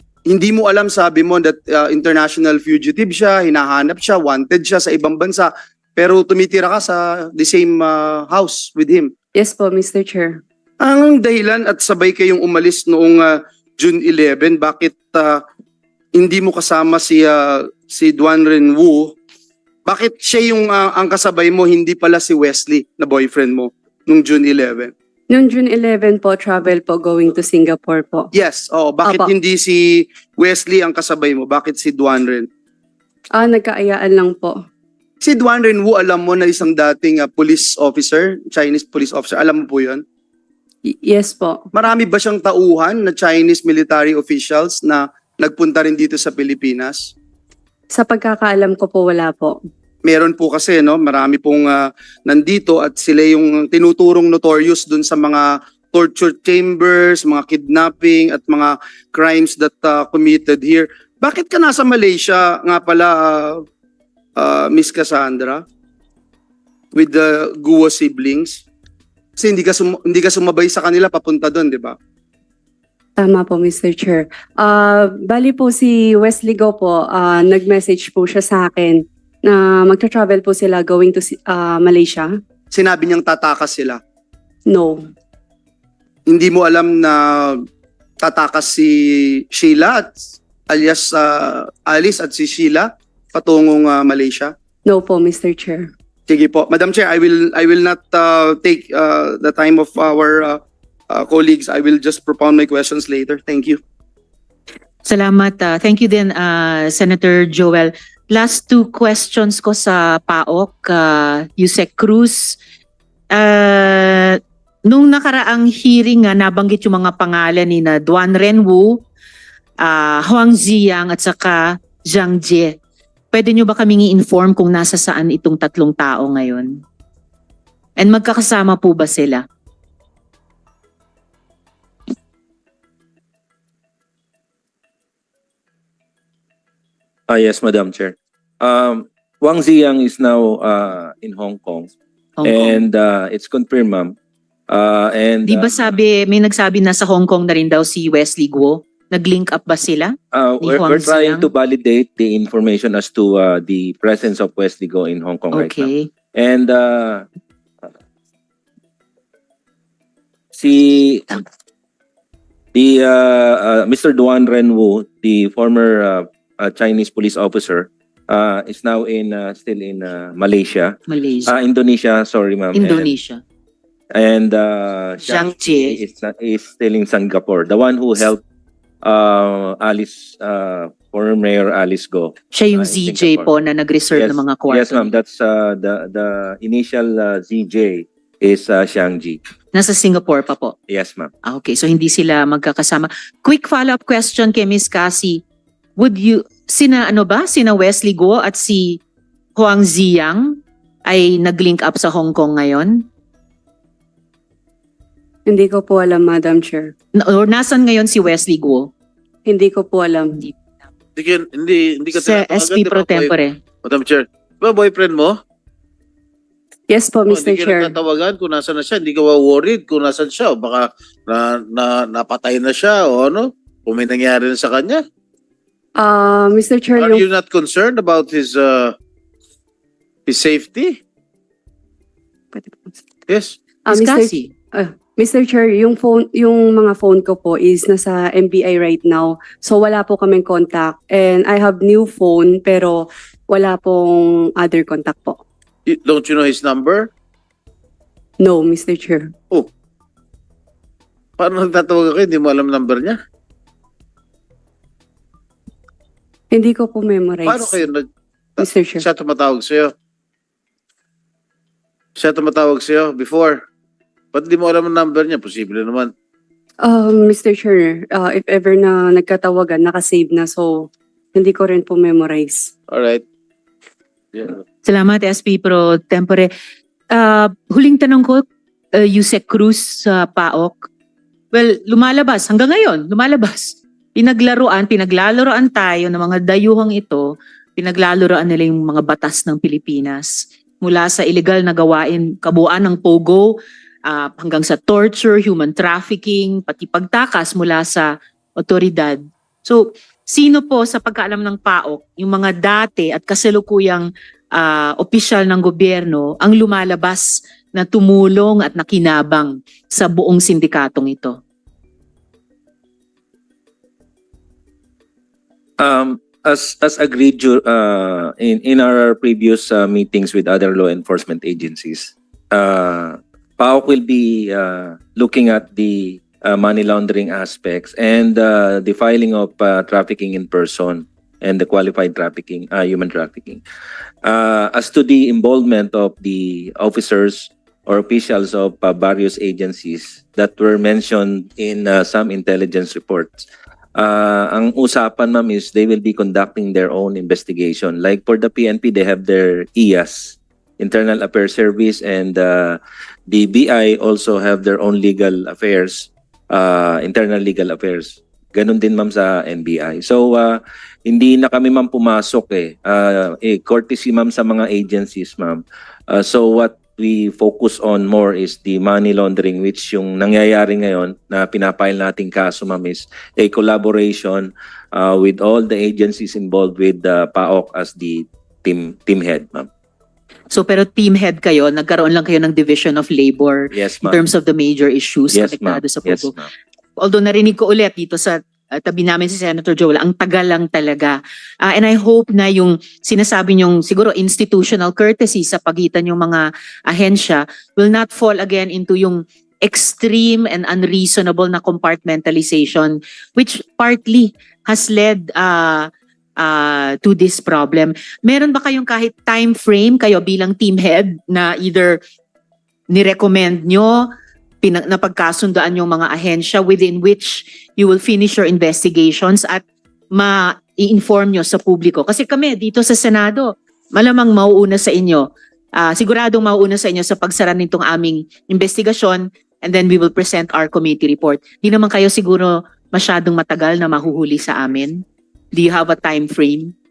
hindi mo alam sabi mo that uh, international fugitive siya, hinahanap siya, wanted siya sa ibang bansa, pero tumitira ka sa the same uh, house with him. Yes po, Mr. Chair. Ang dahilan at sabay kayong umalis noong uh, June 11, bakit uh, hindi mo kasama si uh, si Duan Renwu? Bakit siya yung uh, ang kasabay mo, hindi pala si Wesley na boyfriend mo nung June 11? Noong June 11 po, travel po going to Singapore po. Yes, oh, bakit Apo. hindi si Wesley ang kasabay mo? Bakit si Duan Ren? Ah, nagkaayaan lang po. Si Duan Ren Wu, alam mo na isang dating uh, police officer, Chinese police officer, alam mo po yun? Yes po. Marami ba siyang tauhan na Chinese military officials na nagpunta rin dito sa Pilipinas? Sa pagkakaalam ko po, wala po. Meron po kasi, no, marami pong uh, nandito at sila yung tinuturong notorious dun sa mga torture chambers, mga kidnapping at mga crimes that uh, committed here. Bakit ka nasa Malaysia nga pala, uh, uh, Miss Cassandra? With the Guo siblings? Kasi hindi ka, sum- hindi ka sumabay sa kanila papunta doon, di ba? Tama po, Mr. Chair. Ah, bali po si Wesley Go po, ah, nag-message po siya sa akin na magta-travel po sila going to si- ah, Malaysia. Sinabi niyang tatakas sila. No. Hindi mo alam na tatakas si Sheila at alias uh, Alice at si Sheila patungong uh, Malaysia. No po, Mr. Chair. Sige po. Madam Chair, I will I will not uh, take uh, the time of our uh, uh, colleagues. I will just propound my questions later. Thank you. Salamat. ah. thank you din, ah, Senator Joel. Last two questions ko sa PAOK, uh, Yusek Cruz. Ah, nung nakaraang hearing nga, nabanggit yung mga pangalan ni na Duan Renwu, ah, Huang Ziyang at saka Zhang Jie. Pwede nyo ba kaming i-inform kung nasa saan itong tatlong tao ngayon? And magkakasama po ba sila? Ah, yes, Madam Chair. Um, Wang Ziyang is now uh, in Hong Kong Hong Kong? and uh, it's confirmed, ma'am. Uh, and Di ba uh, sabi, may nagsabi na sa Hong Kong na rin daw si Wesley Guo? Nag-link up ba sila? uh, ni we're, we're trying to validate the information as to uh, the presence of Wesley Go in Hong Kong right now. Okay. And uh, si the uh, uh, Mr. Duan Renwu, the former uh, uh, Chinese police officer, uh, is now in uh, still in uh, Malaysia. Malaysia. Ah, Indonesia, sorry ma'am. Indonesia. And, and uh, Zhang Zhang Jie. is, is still in Singapore. The one who helped uh, Alice, uh, former Mayor Alice go. Siya yung in ZJ Singapore. po na nag-reserve ng mga kwarto. Yes ma'am, that's uh, the the initial uh, ZJ is uh, Xiangji. Nasa Singapore pa po. Yes ma'am. Ah, okay, so hindi sila magkakasama. Quick follow-up question kay Miss Cassie. Would you, sina ano ba, sina Wesley Guo at si Huang Ziyang ay nag-link up sa Hong Kong ngayon? Hindi ko po alam, Madam Chair. Na- Or nasan ngayon si Wesley Guo? Hindi ko po alam. Hindi, ka- hindi, hindi ka Sa tinatawagan, SP di ba, Pro boy- Tempore. Madam Chair. Di ba boyfriend mo? Yes po, Oh, Mr. Hindi ka Chair. natatawagan kung nasan na siya. Hindi ka worried kung nasan siya. O baka na, na, napatay na siya o ano. Kung may nangyari na sa kanya. Ah, Mr. Chair, Are yung you not concerned about his uh, his safety? Yes. Ah, Miss Mr. Cassie. Mr. Chair, yung phone, yung mga phone ko po is nasa MBI right now. So wala po kaming contact. And I have new phone pero wala pong other contact po. You- Don't you know his number? No, Mr. Chair. Paano nagtatawag ka? Hindi mo alam number niya? Hindi ko po memorize. Paano kayo nag... Mr. Chair. Siya tumatawag sa'yo? Siya tumatawag sa'yo before? Ba't di mo alam ang number niya? Posible naman. Um, Mr. Chair, uh, if ever na nagkatawagan, nakasave na. So, hindi ko rin po memorize. Alright. Yeah. Salamat, SP Pro Tempore. Ah, huling tanong ko, uh, Yusek Cruz sa PAOK. Well, lumalabas, hanggang ngayon, lumalabas. Pinaglaruan, pinaglalaroan tayo ng mga dayuhang ito, pinaglalaroan nila yung mga batas ng Pilipinas. Mula sa illegal na gawain, kabuuan ng POGO, ah, hanggang sa torture, human trafficking, pati pagtakas mula sa otoridad. So, sino po sa pagkaalam ng PAOK, yung mga dati at kasalukuyang ah, opisyal ng gobyerno ang lumalabas na tumulong at nakinabang sa buong sindikatong ito. Um, as as agreed uh, in in our previous uh, meetings with other law enforcement agencies, uh, PAOK will be uh, looking at the uh, money laundering aspects and uh, the filing of uh, trafficking in person and the qualified trafficking, uh, human trafficking. Uh, as to the involvement of the officers or officials of uh, various agencies that were mentioned in uh, some intelligence reports, uh, ang usapan ma'am is they will be conducting their own investigation. Like for the PNP, they have their IAS, Internal Affairs Service, and uh, the BI also have their own legal affairs, uh, internal legal affairs. Ganon din ma'am sa NBI. So, uh, hindi na kami ma'am pumasok eh. Uh, eh courtesy ma'am sa mga agencies ma'am. Uh, so what we focus on more is the money laundering which yung nangyayari ngayon na pinapile nating kaso ma'am is a collaboration uh, with all the agencies involved with the PAOK as the team team head, ma'am. So pero team head kayo, nagkaroon lang kayo ng division of labor Yes, in ma'am. terms of the major issues Yes, ma'am. apektado sa Yes, POGO. ma'am. Although narinig ko ulit dito sa uh, tabi namin si Senator Joel, ang tagal lang talaga. Ah, and I hope na yung sinasabi niyong siguro institutional courtesy sa pagitan yung mga ahensya will not fall again into yung extreme and unreasonable na compartmentalization which partly has led uh, uh, to this problem. Meron ba kayong kahit time frame kayo bilang team head na either nirecommend nyo pinag napagkasundoan yung mga ahensya within which you will finish your investigations at ma-inform nyo sa publiko. Kasi kami dito sa Senado, malamang mauuna sa inyo. Ah, siguradong mauuna sa inyo sa pagsara nitong aming investigasyon and then we will present our committee report. Di naman kayo siguro masyadong matagal na mahuhuli sa amin. Do you have a time frame?